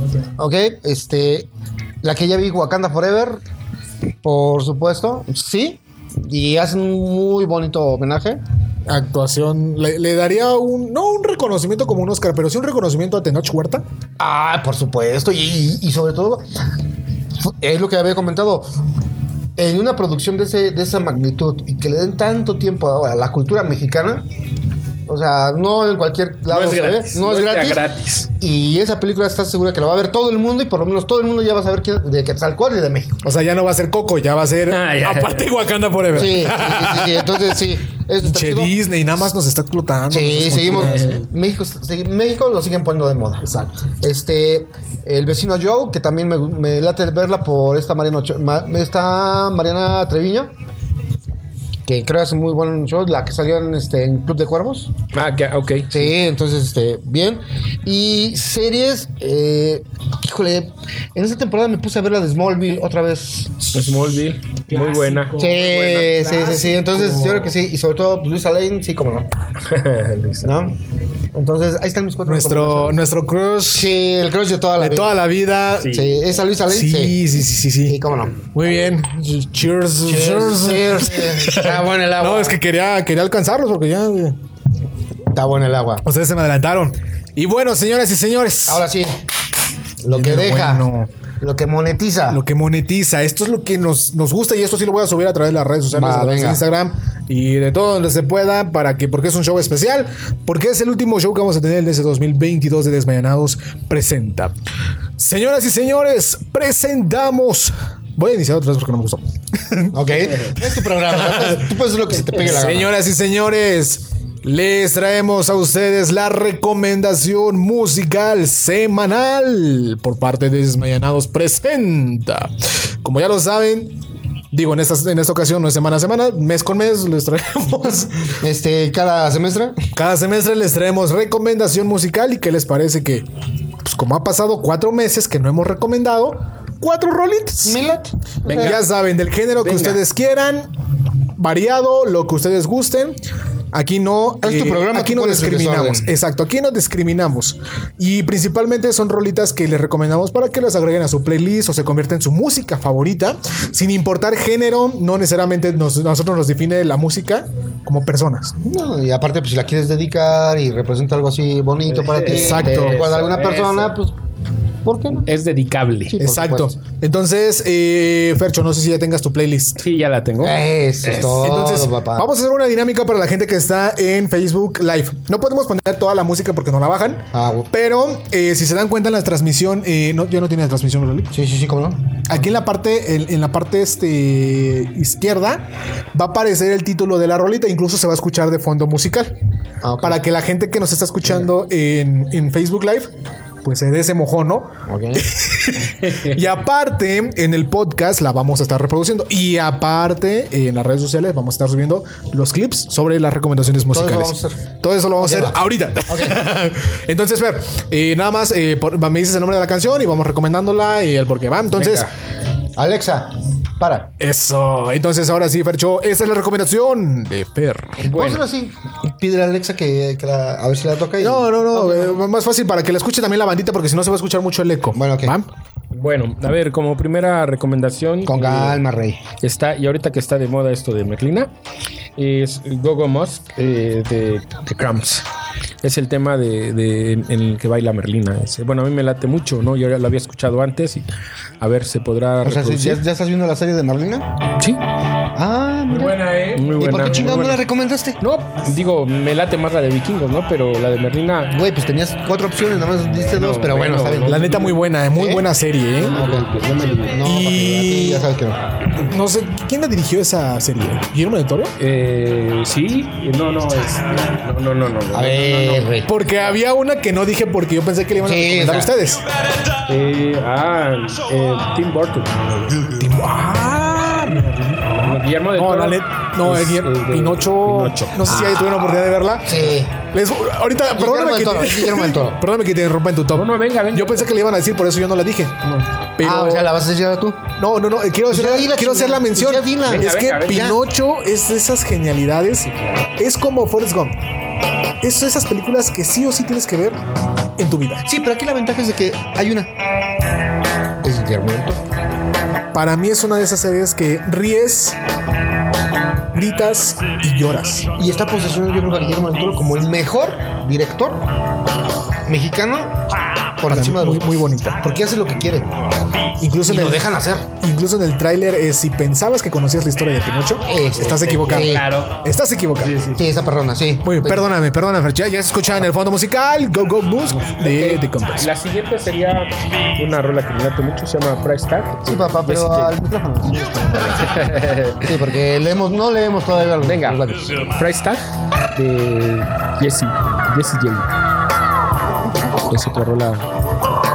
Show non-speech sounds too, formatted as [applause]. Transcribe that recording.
Ok, este. La que ya vi, Wakanda Forever. Por supuesto, sí. Y hacen un muy bonito homenaje. Actuación. Le, le daría un. No un reconocimiento como un Oscar, pero sí un reconocimiento a Tenoch Huerta. Ah, por supuesto. Y, y- y sobre todo, es lo que había comentado. En una producción de, ese- de esa magnitud y que le den tanto tiempo ahora a la cultura mexicana, o sea, no en cualquier lado se ve, no es está gratis. gratis. Y esa película está segura que la va a ver todo el mundo y por lo menos todo el mundo ya va a saber quién, de Quetzalcóatl y de México. O sea, ya no va a ser Coco, ya va a ser. [laughs] Ah, ya. aparte Wakanda Forever. Sí, sí, [laughs] sí, sí, entonces sí. Eso está Che chido. Disney, nada más nos está explotando. Sí, Nuestras seguimos. culturas. México, sí, México lo siguen poniendo de moda. Exacto. Este, el vecino Joe, que también me, me late verla por esta Mariana, Ocho- Ma- esta Mariana Treviño, que creo que hace muy buen show, la que salió en, este, en Club de Cuervos. Ah, que- ok. Sí, entonces, este, bien. Y series, eh, híjole, en esta temporada me puse a ver la de Smallville otra vez. Smallville. Pues Muy buena. Sí, sí, sí, sí. Entonces, yo creo que sí. Y sobre todo, pues, Luisa Lane, sí, como [laughs] no. ¿No? Entonces, ahí están mis cuatro. Nuestro, recomendaciones. nuestro crush Sí, el crush de toda la de vida. toda la vida. Sí. Sí, esa Luisa Lane, Sí, sí, sí. sí, sí, Sí, sí. cómo no. Muy bien. Cheers. Cheers. Cheers, cheers. [laughs] Está bueno el agua. No, es que quería, quería alcanzarlos porque ya eh, Está bueno el agua. ustedes se me adelantaron. Y bueno, señoras y señores, Ahora sí. Lo que Dinero deja. bueno. Lo que monetiza. lo que monetiza, esto es lo que nos, nos gusta y esto sí lo voy a subir a través de las redes sociales, Va, a través de venga. Instagram, y de todo donde se pueda para que porque es un show especial, porque es el último show que vamos a tener en ese 2022 de Desmayanados presenta. Señoras y señores, presentamos Voy a iniciar otra vez porque no me gustó. Ok. Es tu [laughs] programa. Tú puedes hacer lo que se te pegue la gana. Señoras y señores, les traemos a ustedes la recomendación musical semanal por parte de Desmayanados Presenta. Como ya lo saben, digo, en, estas- en esta ocasión no es semana a semana, mes con mes les traemos. [laughs] Este, cada semestre. Cada semestre les traemos recomendación musical y qué les parece que, pues como ha pasado cuatro meses que no hemos recomendado, cuatro rolitas. Milat. Venga. Ya saben, del género que Venga. ustedes quieran, variado, lo que ustedes gusten. Aquí no. Este eh, Es tu programa, aquí tú no pones el discriminamos. desorden. Exacto, aquí no discriminamos. Y principalmente son rolitas que les recomendamos para que las agreguen a su playlist o se convierta en su música favorita, sin importar género. No necesariamente nos- nosotros nos define la música como personas. No, y aparte, pues si la quieres dedicar y representa algo así bonito para ti. Exacto. te- Para alguna Eso, persona, eso. pues. ¿Por qué no? Es dedicable. Sí. por Exacto. supuesto. Entonces, eh, Fercho, no sé si ya tengas tu playlist. Sí, ya la tengo. Eso es todo, Entonces, papá. vamos a hacer una dinámica para la gente que está en Facebook Live. No podemos poner toda la música porque no la bajan. Ah, güey. Pero eh, si se dan cuenta en la transmisión, eh, no, yo no tiene transmisión, ¿verdad? Sí, sí, sí, cómo no. Aquí en la parte, en, en la parte este, izquierda, va a aparecer el título de la rolita, incluso se va a escuchar de fondo musical. Ah, ok. Para que la gente que nos está escuchando en, en Facebook Live, pues se dé ese mojón, ¿no? Ok. [laughs] Y aparte, en el podcast la vamos a estar reproduciendo. Y aparte, en las redes sociales vamos a estar subiendo los clips sobre las recomendaciones eso lo musicales. vamos a hacer. Todo eso lo vamos a Ya hacer va. ahorita. [laughs] Entonces, Fer, eh, nada más eh, por- me dices el nombre de la canción y vamos recomendándola y el por qué va. Entonces, Venga. Alexa, para. eso. Entonces, ahora sí, Fercho, esa es la recomendación de Fer. Pónselo así. Pídele a Alexa que, que la- a ver si la toca. y- No, no, no. eh, más fácil para que la escuche también la bandita, porque si no se va a escuchar mucho el eco. Bueno, ok. ¿Va? Bueno, a ver, como primera recomendación. Con eh, calma, rey. Está, y ahorita que está de moda esto de Merlina, es Gogo Musk eh, de, de Cramps. Es el tema de, de- en el que baila Merlina. Es- bueno, a mí me late mucho, ¿no? Yo ya lo había escuchado antes y a ver, se podrá O sea, si reproducir. ¿ya, ya estás viendo la serie de Marlina? Sí, Ah, mira. muy ¿Y buena. por qué muy chingados no buena. la recomendaste? No, digo, me late más la de vikingos, ¿no? Pero la de Merlina. Güey, pues tenías cuatro opciones, nada más diste dos, No, pero bueno, bueno, está bien. La neta, muy buena, eh, muy ¿Eh? buena serie, ¿eh? pues, No, papi, a ti ya sabes que no. No sé, ¿quién la dirigió esa serie? ¿Guillermo del Toro? eh, sí, no, no, es. No, no, no, no. no, A ver, rey. Porque había una que no dije porque yo pensé que le iban a Sí, recomendar a esa. ustedes. Eh, ah, eh, Tim Burton. Guillermo del No, Toro la net, no, es el Guillermo- Pues, el de Pinocho, Pinocho. No sé si ahí tuve la oportunidad de verla. Sí. Les, ahorita, Guillermo perdóname del que, Toro, te, Guillermo del Toro. [laughs] perdóname que te rompa en tu top. No, no, venga, venga. Yo pensé que le iban a decir, por eso yo no la dije. Pero, Ah, o sea, la vas a decir tú. no, no, no, eh, quiero, Pues hacer, ya dila, quiero hacer la chingada, mención. pues ya dila. es Venga, que venga, venga. Pinocho es de esas genialidades. Es como Forrest Gump. Es de esas películas que sí o sí tienes que ver en tu vida. Sí, pero aquí la ventaja es de que hay una. Es Guillermo del Toro. Para mí es una de esas series que ríes, gritas y lloras. Y está posesionado yo creo que a Guillermo del Toro como el mejor director mexicano por Para encima mí, de los muy, muy bonita. Porque hace lo que quiere. Incluso Y en lo el, dejan hacer. incluso en el tráiler, eh, si pensabas que conocías la historia de Pinocho, Exacto. estás equivocado. Este, Sí. Claro. Estás equivocado. Sí, Pues- esa perrona, sí. Muy bien, perdóname, perdóname, ya, ya se escuchaba en el fondo musical Go Go Boost de, de Compass. La siguiente sería una rola que me late mucho, se llama Price Tag. Sí, papá, pero al micrófono. [laughs] Sí, porque leemos, no leemos todavía los Venga, los labios. Price Tag de Jesse, Jesse J. Es otra rola